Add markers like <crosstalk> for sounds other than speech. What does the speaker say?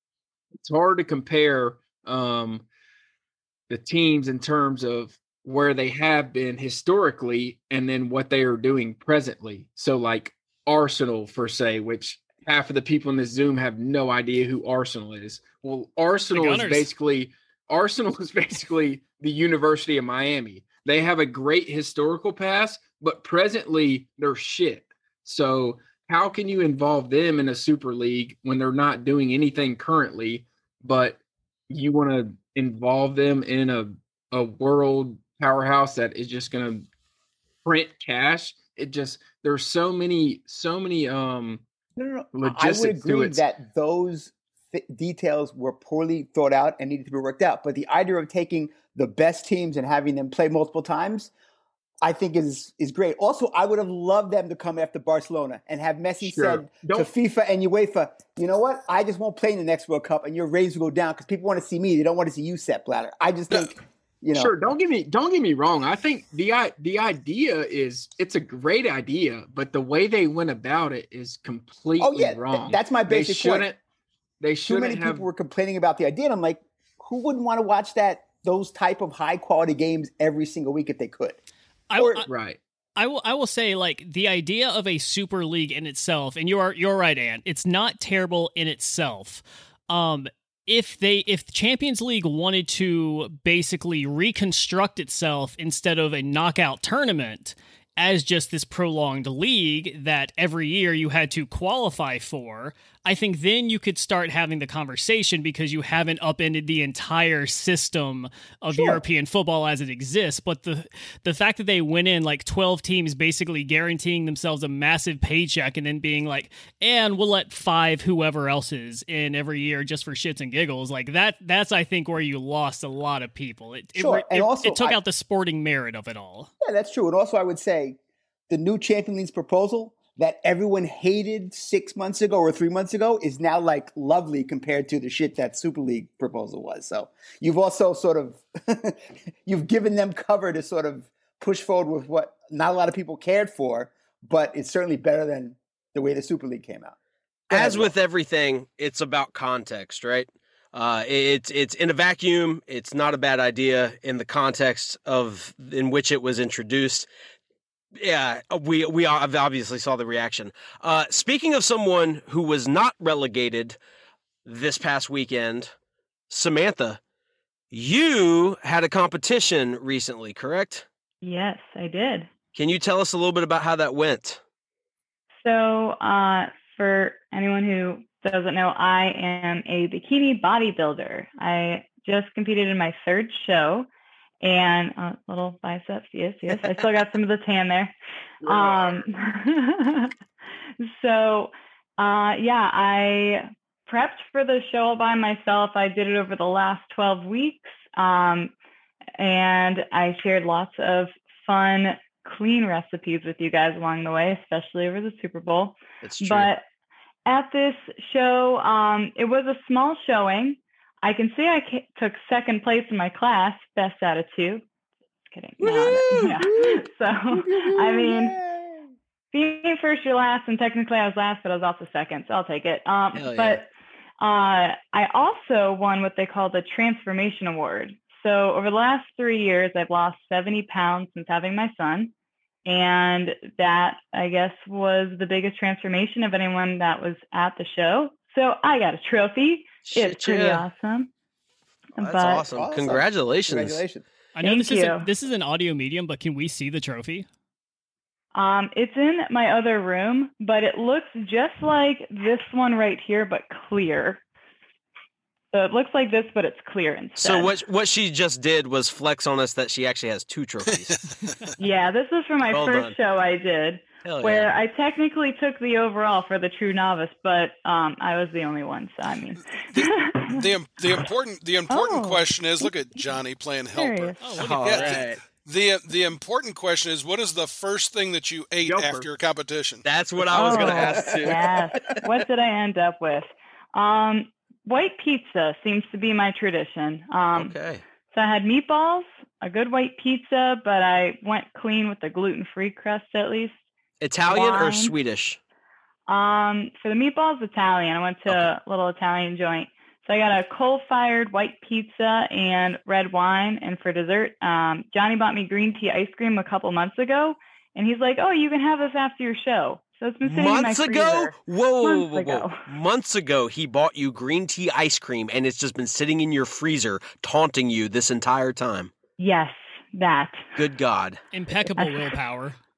it's hard to compare um, the teams in terms of where they have been historically and then what they are doing presently. So, like Arsenal, for say, which half of the people in this Zoom have no idea who Arsenal is. Well, Arsenal is basically Arsenal <laughs> is basically the University of Miami. They have a great historical past, but presently they're shit. So how can you involve them in a super league when they're not doing anything currently but you want to involve them in a a world powerhouse that is just going to print cash it just there's so many so many um no, no, no. I would agree that those th- details were poorly thought out and needed to be worked out. But the idea of taking the best teams and having them play multiple times I think is is great. Also, I would have loved them to come after Barcelona and have Messi sure. said Don't. to FIFA and UEFA, you know what? I just won't play in the next World Cup, and your ratings will go down because people want to see me. They don't want to see you, Sepp Blatter. I just think. You know. Sure, don't get me don't get me wrong. I think the the idea is it's a great idea, but the way they went about it is oh, completely oh, yeah, wrong. Th- that's my basic they shouldn't, point. They shouldn't Too many have, people were complaining about the idea, and I'm like, who wouldn't want to watch that those type of high quality games every single week if they could? I, or, I, right. I will I will say like the idea of a super league in itself, and you're you're right, Ann. It's not terrible in itself. Um, if they if the Champions League wanted to basically reconstruct itself instead of a knockout tournament as just this prolonged league that every year you had to qualify for, I think then you could start having the conversation because you haven't upended the entire system of sure. European football as it exists. But the the fact that they went in like twelve teams, basically guaranteeing themselves a massive paycheck, and then being like, and we'll let five whoever else is in every year just for shits and giggles, like that. That's I think where you lost a lot of people. It sure. it, and it, also, it took I, out the sporting merit of it all. Yeah, that's true. And also, I would say the new Champions League proposal that everyone hated six months ago or three months ago is now like lovely compared to the shit that Super League proposal was. So you've also sort of <laughs> you've given them cover to sort of push forward with what not a lot of people cared for, but it's certainly better than the way the Super League came out. As with everything, it's about context, right? Uh, it's it's in a vacuum. It's not a bad idea in the context of in which it was introduced. Yeah, we we obviously saw the reaction. Uh, speaking of someone who was not relegated this past weekend, Samantha, you had a competition recently, correct? Yes, I did. Can you tell us a little bit about how that went? So, uh, for anyone who doesn't know, I am a bikini bodybuilder. I just competed in my third show and uh, little biceps. Yes, yes. I still got some of the tan there. <laughs> Um, <laughs> so, uh, yeah, I prepped for the show all by myself. I did it over the last 12 weeks. Um, and I shared lots of fun, clean recipes with you guys along the way, especially over the Super Bowl. It's true. But at this show, um, it was a small showing. I can say I ca- took second place in my class, best out of two. Just kidding. No, <laughs> yeah. So, I mean, being first, you're last, and technically I was last, but I was also second, so I'll take it. Um, Hell yeah. but uh, I also won what they call the Transformation Award. So over the last three years, I've lost 70 pounds since having my son. And that, I guess, was the biggest transformation of anyone that was at the show. So I got a trophy. Shit, it's pretty yeah. awesome. Oh, that's but awesome. Awesome. Congratulations. Congratulations. I know Thank this is a, this is an audio medium, but can we see the trophy? Um, it's in my other room, but it looks just like this one right here, but clear. So it looks like this, but it's clear instead. So what what she just did was flex on us that she actually has two trophies. <laughs> Yeah, this was for my Well first done. show I did, Hell where yeah. I technically took the overall for the true novice, but um, I was the only one. So I mean, The im- the important the important Oh. question is look at Johnny playing helper. Serious. Oh, look All Yeah, right. The the important question is what is the first thing that you ate Helper. after your competition? That's what I was going to Oh, ask too. yes. What did I end up with? Um, white pizza seems to be my tradition. Um, Okay. So I had meatballs, a good white pizza, but I went clean with the gluten-free crust at least. Italian or Swedish? Um, for the meatballs, Italian. I went to a little Italian joint. So I got a coal-fired white pizza and red wine. And for dessert, um, Johnny bought me green tea ice cream a couple months ago, and he's like, "Oh, you can have this after your show." So it's been sitting Months in my ago? Whoa, whoa, whoa, Months whoa, whoa. ago. <laughs> Months ago, he bought you green tea ice cream and it's just been sitting in your freezer, taunting you this entire time. Yes, that. Good God. Impeccable willpower.